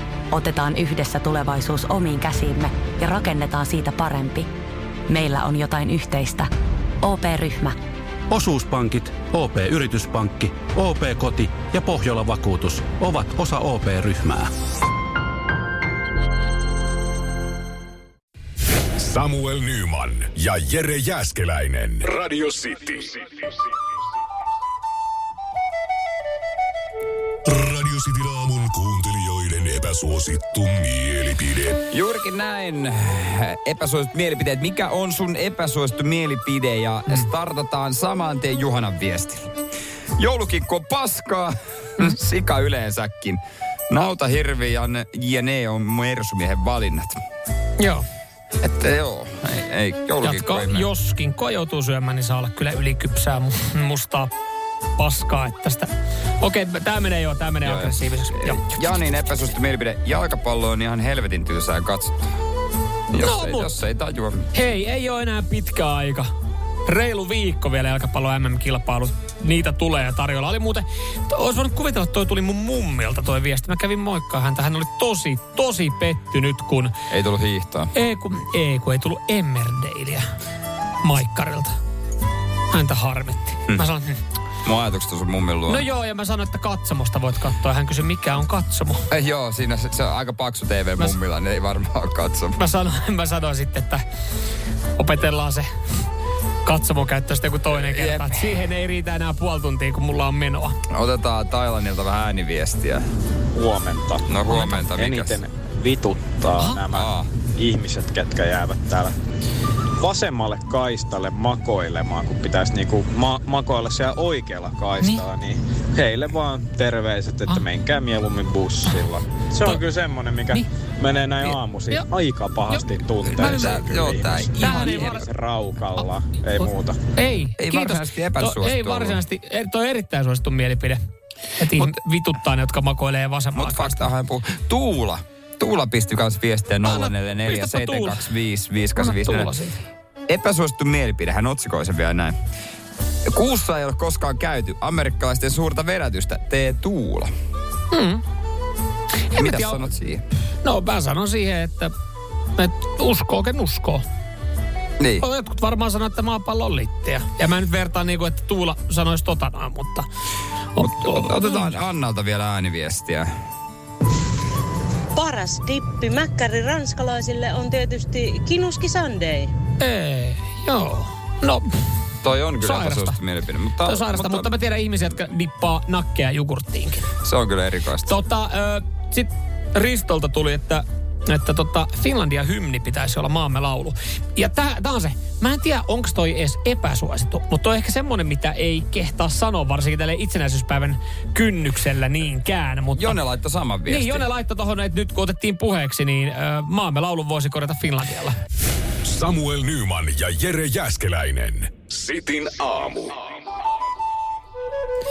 Otetaan yhdessä tulevaisuus omiin käsiimme ja rakennetaan siitä parempi. Meillä on jotain yhteistä. OP-ryhmä. Osuuspankit, OP-yrityspankki, OP-koti ja Pohjola Vakuutus ovat osa OP-ryhmää. Samuel Nyman ja Jere Jäskeläinen. Radio City. Radio City aamun kuuntelijoiden epäsuosittu mielipide. Juurikin näin. Epäsuosittu mielipiteet. Mikä on sun epäsuosittu mielipide? Ja Hmm. startataan saman tien Juhanan viestillä. Joulukikko on paskaa, Hmm. sika yleensäkin. Nauta, hirvi ja ne- jne E on mersumiehen valinnat. Joo. Että joo, ei, ei joulukikko Jatka, ei mene. joskin kun joutuu syömään, niin saa olla kyllä ylikypsää mu- mustaa paskaa. Että tästä... Okei, tämä menee jo, tämä menee Joo, aggressiiviseksi. Joo. Ja niin, epäsuosittu mielipide. Jalkapallo on ihan helvetin tylsää katsottua. Jos, No, ei, mut- jos ei tajua. Hei, ei ole enää pitkä aika. Reilu viikko vielä jalkapallo MM-kilpailut. Niitä tulee ja tarjolla. Oli muuten, olisi voinut kuvitella, että toi tuli mun mummilta toi viesti. Mä kävin moikkaa häntä. Hän oli tosi, tosi pettynyt, kun Ei tullut hiihtoa. ei kun ei, kun ei tullut Emmerdaleä Maikkarilta. Häntä harmitti. Mä sanoin, "Hm, Mun ajatukset on sun mummin luona. no joo, ja mä sanoin, että katsomosta voit katsoa. Hän kysyi, mikä on katsomo. Eh, joo, siinä se, se on aika paksu TV Mä s- mummilla, ne ei varmaan ole katsonut. Mä sanoin, mä sanoin sitten, että opetellaan se katsomon käyttö sitten joku toinen kerta. Jep. Et Siihen ei riitä enää puoli tuntia, kun mulla on menoa. Otetaan Tailanilta vähän ääniviestiä. huomenta. No huomenta, mikäs? Eniten vituttaa Aha. nämä Aa. ihmiset, ketkä jäävät täällä vasemmalle kaistalle makoilemaan, kun pitäisi niinku ma- makoilla siellä oikealla kaistalla, niin. heille vaan terveiset, että Ah. menkää mieluummin bussilla. Se Toi- on kyllä semmonen, mikä Niin. menee näin Niin. aamuisin Joo. aika pahasti Mä tunteen. ymmärrän. sen kyllä Joo, tää ihmiset. Tähän ei var- Ah. Raukalla, ei muuta. Ei, Ei kiitos. varsinaisesti epäsuosittu To- Ei ollut. varsinaisesti, ei, toi on erittäin suosittu mielipide. Heti Mut, vituttaa ne, jotka makoilee vasemmalla. Mut faktahan puu. Tuula. Tuula pisti kans viestiä Anna, pistäpä Tuula. 0447255854. Anna Tuula siitä. Epäsuosittu mielipide, hän otsikoi sen vielä näin. Kuussa ei ole koskaan käyty amerikkalaisten suurta vedätystä. Tee Tuula. En mä Mitä tiedä, sanot siihen? No mä sanon siihen, että, että uskoo, ken uskoo. Niin. No, Jotkut varmaan sanoo, että maapallo on litteä. Ja mä en nyt vertaan niinku, että Tuula sanoisi totanaan, mutta... Mut, ot- otetaan Annalta vielä ääniviestiä. Paras dippi mäkkäri ranskalaisille on tietysti kinuski sunday. Mm, Ei, joo. No, Toi on kyllä Sairasta. epäsuosittu mielipide. Mutta, se on sairasta, mutta mä tiedän ihmisiä, jotka dippaa nakkeja jogurttiinkin. se on kyllä erikoista. Tota, ö, sit Ristolta tuli, että, että tota, Finlandia hymni pitäisi olla maamme laulu. Ja tää, tää on se, mä en tiedä onko toi edes epäsuosittu, mutta toi on ehkä semmonen, mitä ei kehtaa sanoa, varsinkin tälle itsenäisyyspäivän kynnyksellä niinkään. Mutta... Jone laittoi saman viestin. Niin, Jone laittoi tohon, että nyt kun otettiin puheeksi, niin ö, maamme laulun voisi korjata Finlandialla. Samuel Nyman ja Jere Jäskeläinen. Sitin aamu.